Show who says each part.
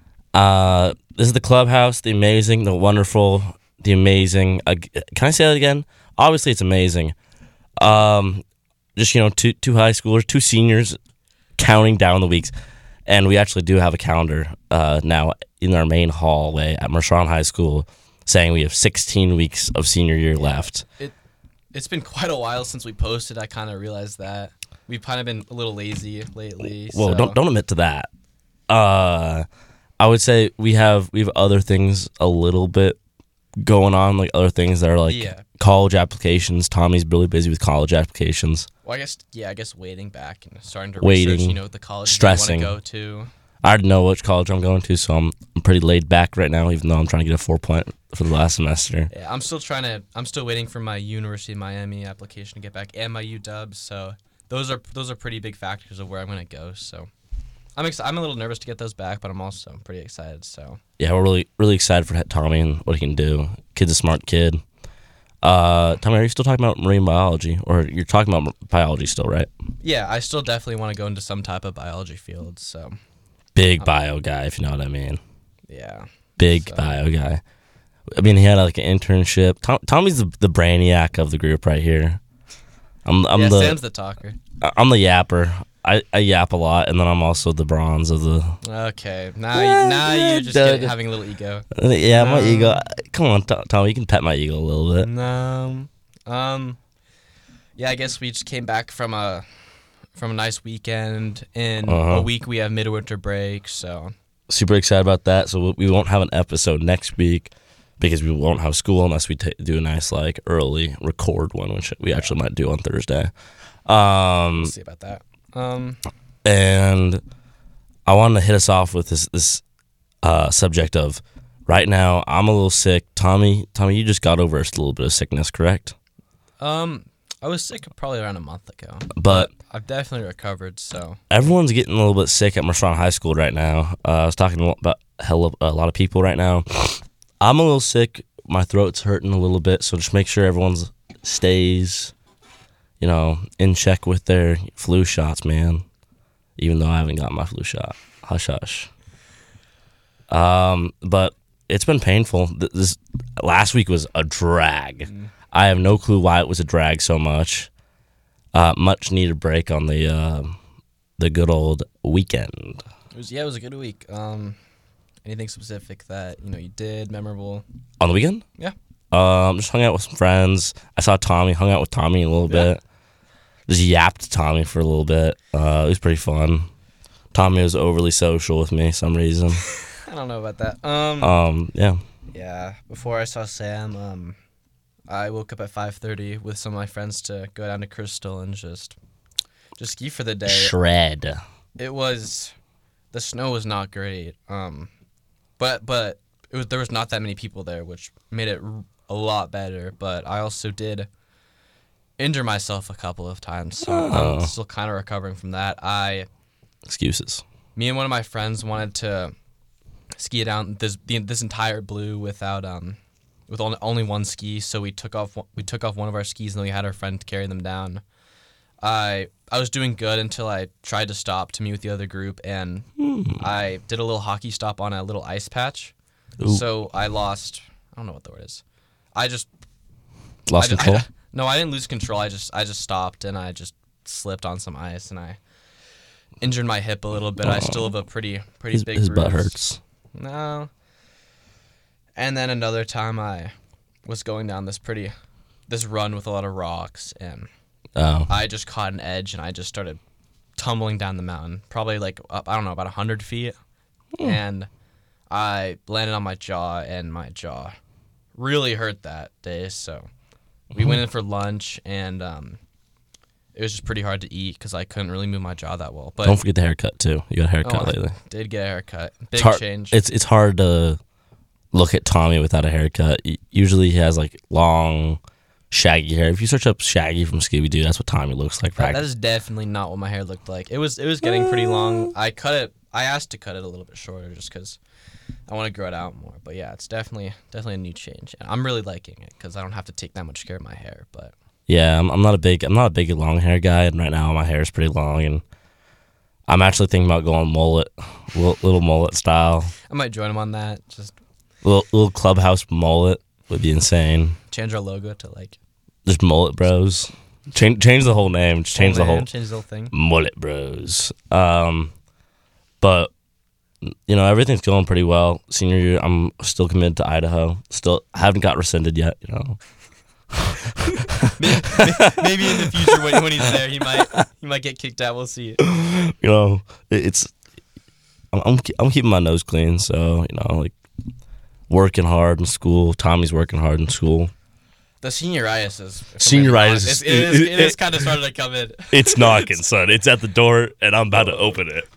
Speaker 1: Uh, this is the clubhouse, the amazing, the wonderful, the amazing. Uh, can I say that again? Obviously, it's amazing. Um, just, you know, two, two high schoolers, two seniors counting down the weeks. And we actually do have a calendar uh, now in our main hallway at Mershon High School saying we have 16 weeks of senior year left.
Speaker 2: It it's been quite a while since we posted. I kind of realized that we've kind of been a little lazy lately.
Speaker 1: Well,
Speaker 2: so-
Speaker 1: don't don't admit to that. Uh, I would say we have we have other things a little bit going on, like other things that are like
Speaker 2: Yeah.
Speaker 1: college applications. Tommy's really busy with college applications.
Speaker 2: Well, I guess yeah. I guess waiting back and starting to
Speaker 1: Waiting.
Speaker 2: research. You know the college you wanna
Speaker 1: Stressing.
Speaker 2: go to.
Speaker 1: I already know which college I'm going to, so I'm, I'm pretty laid back right now, even though I'm trying to get a four point for the last semester.
Speaker 2: Yeah, I'm still trying to. I'm still waiting for my University of Miami application to get back and my UW. So those are those are pretty big factors of where I'm gonna go. So I'm ex- I'm a little nervous to get those back, but I'm also pretty excited. So
Speaker 1: Yeah, we're really really excited for Tommy and what he can do. Kid's a smart kid. Uh, Tommy, are you still talking about marine biology, or you're talking about biology still, right?
Speaker 2: yeah, I still definitely want to go into some type of biology field. So Uh,
Speaker 1: Big bio guy, if you know what I mean.
Speaker 2: yeah.
Speaker 1: big
Speaker 2: So-
Speaker 1: bio guy. I mean, he had like an internship. Tom, Tommy's the, the brainiac of the group right here. I'm I'm
Speaker 2: yeah,
Speaker 1: the
Speaker 2: Sam's the talker.
Speaker 1: I'm the yapper. I, I yap a lot, and then I'm also the bronze of the.
Speaker 2: Okay, now
Speaker 1: Yeah,
Speaker 2: you, now
Speaker 1: yeah,
Speaker 2: you're just getting,
Speaker 1: dude.
Speaker 2: having a little ego.
Speaker 1: Yeah, my
Speaker 2: No.
Speaker 1: ego. Come on, Tom, Tommy, you can pet my ego a little bit.
Speaker 2: No, um, yeah, I guess we just came back from a from a nice weekend. In
Speaker 1: Uh-huh.
Speaker 2: a week, we have midwinter break, so
Speaker 1: Super excited about that. So we- we won't have an episode next week because we won't have school unless we ta do a nice like early record one, which we actually might do on Thursday. Um,
Speaker 2: we'll see about that. Um,
Speaker 1: and I wanted to hit us off with this this uh, subject of right now I'm a little sick. Tommy, Tommy, you just got over a little bit of sickness, correct?
Speaker 2: um, I was sick probably around a month ago.
Speaker 1: But
Speaker 2: I've definitely recovered, so
Speaker 1: everyone's getting a little bit sick at Mershon High School right now. Uh, I was talking to a lot about hell a lot of people right now. I'm a little sick. My throat's hurting a little bit, so just make sure everyone's stays, you know, in check with their flu shots, man. Even though I haven't got my flu shot, hush hush. Um, but it's been painful. Th- This last week was a drag. I have no clue why it was a drag so much. Uh, much needed break on the uh, the good old weekend.
Speaker 2: it was yeah, it was a good week. Um, anything specific that you know you did memorable?
Speaker 1: On the weekend,
Speaker 2: Yeah,
Speaker 1: um, just hung out with some friends. I saw Tommy, hung out with Tommy a little
Speaker 2: Yeah.
Speaker 1: bit. Just yapped to Tommy for a little bit. Uh, it was pretty fun. Tommy was overly social with me for some reason.
Speaker 2: I don't know about that. Um,
Speaker 1: Um, yeah.
Speaker 2: Yeah, before I saw Sam, um, I woke up at 5:30 with some of my friends to go down to Crystal and just just ski for the day.
Speaker 1: Shred.
Speaker 2: It was the snow was not great. Um, but but it was there was not that many people there, which made it r- a lot better. But I also did injure myself a couple of times, so
Speaker 1: Oh.
Speaker 2: I'm still kind of recovering from that. I
Speaker 1: Excuses.
Speaker 2: me and one of my friends wanted to ski down this the, this entire blue without um with on- only one ski so we took off one- we took off one of our skis and we had our friend carry them down i i was doing good until i tried to stop to meet with the other group and i did a little hockey stop on a little ice patch
Speaker 1: Ooh.
Speaker 2: so i lost i don't know what the word is i just
Speaker 1: Lost
Speaker 2: I d- I
Speaker 1: control.
Speaker 2: d- no, I didn't lose control. I just I just stopped and I just slipped on some ice and I injured my hip a little bit. I still have a pretty pretty
Speaker 1: His,
Speaker 2: big
Speaker 1: his butt
Speaker 2: bruise.
Speaker 1: hurts.
Speaker 2: No. And then another time I was going down this pretty this run with a lot of rocks and
Speaker 1: Oh.
Speaker 2: I just caught an edge and I just started tumbling down the mountain, probably like up, I don't know about hundred feet,
Speaker 1: Hmm.
Speaker 2: and I landed on my jaw and my jaw really hurt that day. So we
Speaker 1: Hmm.
Speaker 2: went in for lunch and um, it was just pretty hard to eat because I couldn't really move my jaw that well. But
Speaker 1: Don't forget the haircut too. You got a haircut
Speaker 2: oh, I
Speaker 1: lately.
Speaker 2: did get a haircut, big
Speaker 1: it's hard,
Speaker 2: change.
Speaker 1: It's it's hard to look at Tommy without a haircut. Y- Usually he has like long, shaggy hair. If you search up Shaggy from Scooby Doo, that's what Tommy looks like.
Speaker 2: That-
Speaker 1: Right?
Speaker 2: that is definitely not what my hair looked like. It was it was getting pretty long. I cut it. I asked to cut it a little bit shorter just because I want to grow it out more. But yeah, it's definitely definitely a new change, and I'm really liking it because I don't have to take that much care of my hair. But
Speaker 1: Yeah, I'm, I'm not a big I'm not a big long hair guy, and right now my hair is pretty long, and I'm actually thinking about going mullet, little, little mullet style,
Speaker 2: I might join him on that. Just
Speaker 1: little, little clubhouse mullet would be insane.
Speaker 2: change our logo to like
Speaker 1: Just mullet bros. Change change the whole name. Just change the
Speaker 2: man,
Speaker 1: whole
Speaker 2: change the whole thing.
Speaker 1: mullet bros. Um, but you know everything's going pretty well. Senior year, I'm still committed to Idaho. Still haven't got rescinded yet. You know,
Speaker 2: Maybe in the future when, when he's there, he might he might get kicked out. We'll see.
Speaker 1: you know it- it's. I'm I'm, ke- I'm keeping my nose clean, so you know like working hard in school. Tommy's working hard in school.
Speaker 2: The senioritis is if I'm
Speaker 1: Senioritis
Speaker 2: honest,
Speaker 1: is-
Speaker 2: It it is,
Speaker 1: it-
Speaker 2: it is
Speaker 1: it-
Speaker 2: kind of starting to come in.
Speaker 1: It's knocking, son. It's at the door, and I'm about to open it.